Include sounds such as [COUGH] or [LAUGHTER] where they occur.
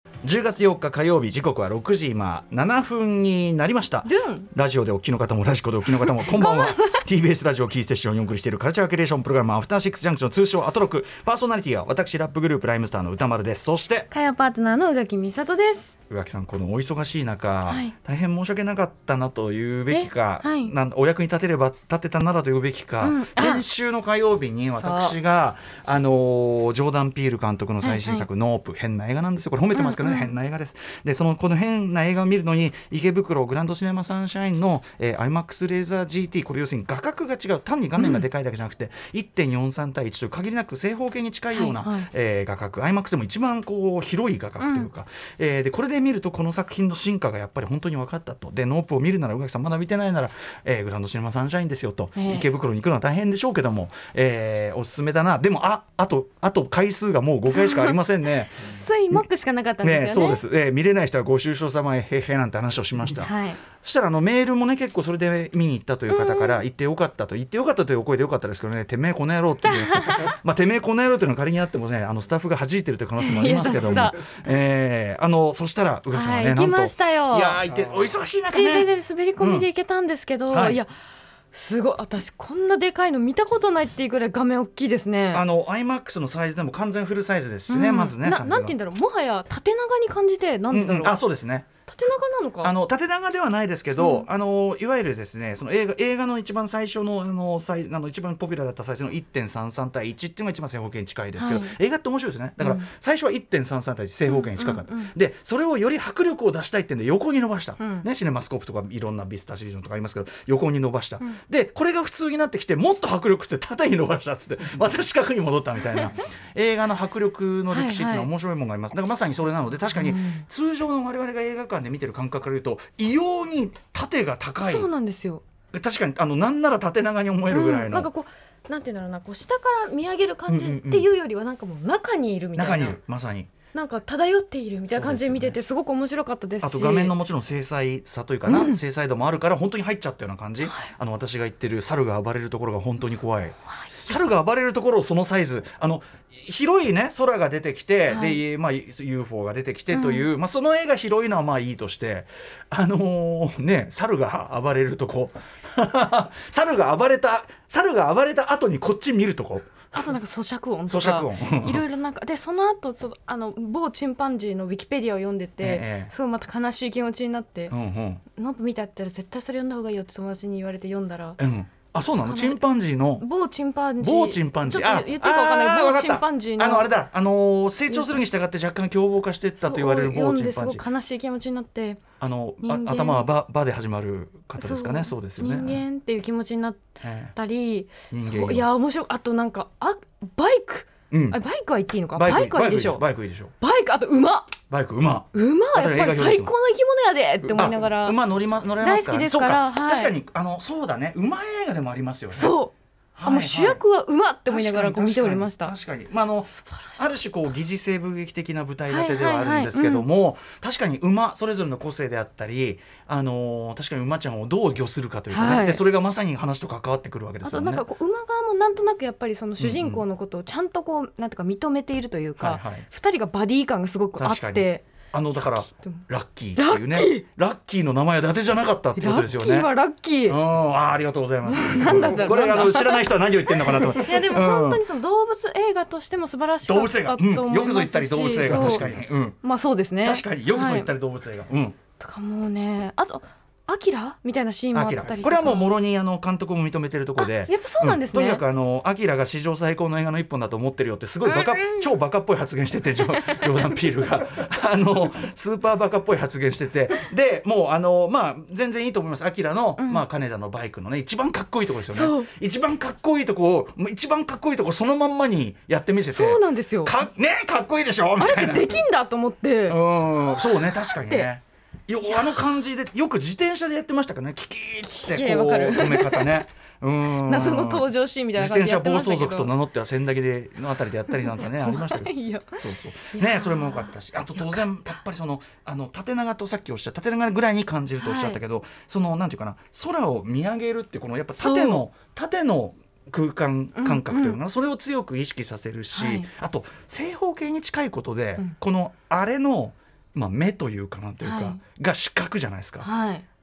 10月4日火曜日時刻は6時今7分になりました。ドゥンラジオでお聞きの方もラジコでお聞きの方 [LAUGHS] もこんばんは TBS ラジオキーステーションにお送りしているカルチャーキュレーションプログラム「アフターシックスジャンクション」通称アトロックパーソナリティは私ラップグループライムスターの歌丸ですそして火曜パートナーの宇垣美里です宇垣さんこのお忙しい中、い大変申し訳なかったなというべきか、えはいなんお役に立てれば立てたならというべきか、うんあ先週の火曜日に私があのージョーダン・ピール監督の最新作「ノープ」変な映画なんですよこれ褒めてますけどうんうね、ん変な映画ですでそのこの変な映画を見るのに池袋グランドシネマサンシャインの、えー、IMAX レーザー GT これ要するに画角が違う単に画面がでかいだけじゃなくて、1.43対1という限りなく正方形に近いような、はいはいえー画角 IMAX でも一番こう広い画角というか、えーでこれで見るとこの作品の進化がやっぱり本当に分かったとでノープを見るなら宇垣さんまだ見てないなら、えーグランドシネマサンシャインですよと、ええ池袋に行くのは大変でしょうけども、えーおすすめだなでもああとあと回数がもう5回しかありませ [LAUGHS] んね。スイマックしかなかったんねですそようねです、えー見れない人はご愁傷様へへへなんて話をしました。はいそしたらあのメールもね結構それで見に行ったという方から行ってよかったと言ってよかったというお声でよかったですけどねてめえこの野郎っていう [LAUGHS] まあてめえこの野郎というのは仮にあってもねあのスタッフが弾いてるという可能性もありますけどいやも優し、えー、あのそしたら宇賀さんはね、はいなんと行きましたよいやーいてお忙しい中えでねで滑り込みで行けたんですけど、うんはいい、やすごい私こんなでかいの見たことないっていうぐらい画面大きいですねあの iMAX のサイズでも完全フルサイズですしね、うんまずねなサイズがなんて言うんだろうもはや縦長に感じてなんでだろう、うんうんあそうですね縦長なのかあの縦長ではないですけど、うあのいわゆるですねその映画映画の一番最初のあの最あの一番ポピュラーだったサイズの1.33対1っていうのが一番正方形に近いですけど、はい映画って面白いですねだからうん最初は1.33対1正方形に近かった、うんうんうんでそれをより迫力を出したいっていうんで横に伸ばした、うんね、シネマスコープとかいろんなビスタシリーズンとかありますけど横に伸ばした、んでこれが普通になってきてもっと迫力して縦に伸ばしたっつってまた四角に戻ったみた [LAUGHS] いな映画の迫力の歴史っていうのは面白いものがあります、だからまさにそれなので確かに通常の我々が映画館で見てる感覚から言うと異様に縦が高いそうなんですよ、確かにあのなんなら縦長に思えるぐらいうんの、なんかこうなんて言うんだろうなこう下から見上げる感じうんうんうんっていうよりはなんかもう中にいるみたいな、中にいるまさに。なんか漂っているみたいな感じで見てそうでてすごく面白かったですしあと画面のもちろん精細さというかな、精細度もあるから本当に入っちゃったような感じ、あの私が言ってる猿が暴れるところが本当に怖い猿が暴れるところをそのサイズあの広いね空が出てきて、はいで、まあ、UFO が出てきてという、まあ、その絵が広いのはまあいいとして [LAUGHS] あのーね猿が暴れるとこ [LAUGHS] 猿が暴れた猿が暴れた後にこっち見るとこあとなんか咀嚼音と咀か嚼音いろいろなんかでその後そのあの某チンパンジーのウィキペディアを読んでて、ええすごいまた悲しい気持ちになってうんうん「ノブ見た」って言ったら絶対それ読んだ方がいいよって友達に言われて読んだらうんあそうなのチンパンジーの某チンパンジー某チンパンジーちょっと言っていいか分かんなあーい某わかったチンパンジーのあのあれだあのー成長するに従って若干凶暴化していったと言われるそう某チ読んンパンジですーごい悲しい気持ちになってあのあ人間頭はババで始まる方ですかねそうですよね人間っていう気持ちになっえたりえ人そ間ういや面白いあとなんかあバイクうんあバイクは言っていいのかバイクはいいでしょバイクいいでしょバイクあと馬バイク馬馬はあとやっぱ映画り表現最高の生き物やでって思いながあら馬乗りま乗れますか大好ら,、きですからそうか、はい確かにあのそうだね馬映画でもありますよねそうあもう主役は馬って思いながらこう見ておりました確かに確かにまああのある種こう疑似性文劇的な舞台立てではあるんですけども、確かに馬それぞれの個性であったりあのー確かに馬ちゃんをどう御するかというかね、はいでそれがまさに話と関わってくるわけであすとよね。なんかこう馬側もなんとなくやっぱりその主人公のことをちゃんとこうなんていうか認めているというはいかはい二人がバディ感がすごくあっ確かにてあのだからって思ラッキーっていうねラッキーの名前は伊達じゃなかったってこラとッですキよね。ーはラッキうー。ん、あーありがとうございます。だろうこれあ [LAUGHS] なんの知らない人は何を言ってんのかな [LAUGHS] と思って。いやでも本当にその動物映画としても素晴らしか動っ物映た画、うと思いますし、ん、よくぞ言ったり動物映画そう確かに、うん、まあそうですね確かによくぞ言ったり、り動物映画、うん。はいとかもうねあと「アキラ」みたいなシーンもあアっキラたりこれはもうもろろにあの監督も認めてるところであやっぱそうなんですねとにかくあのアキラが史上最高の映画の一本だと思ってるよってすごいバカ、超バカっぽい発言して [LAUGHS] てジョジョーダン・ピールが [LAUGHS] あのスーパーバカっぽい発言しててでもうあのまあ全然いいと思いますアキラの、まあ金田のバイクのね一番かっこいいとこですよそねう一番かっこいいとこを一番かっこいいとこそのまんまにやってみせてそうなんですよかねかっこいいでしょみあたいれっなてできんだと思って、うん、そうね、確かにね。よ、あの感じで、よく自転車でやってましたからね、キキーって、いやこう、わかる止め方ね。う [LAUGHS] ん。謎の登場シーンみたいな自感じ転でやって車暴ました走けど族と名乗っては千駄木でのあたりでやったりなんかねありましたけどいやそうそうねそれも良かったしあと当然やっぱりそのあの縦長とさっきおっしゃった縦長ぐらいに感じるとおっしゃったけど、そのなんていうかな空を見上げるってこのやっぱ縦の縦の空間感覚というのかな、それを強く意識させるし、はいあと正方形に近いことで、んこのあれの、まあ、目というかなんというか、はが四角じゃないです [LAUGHS] か、はい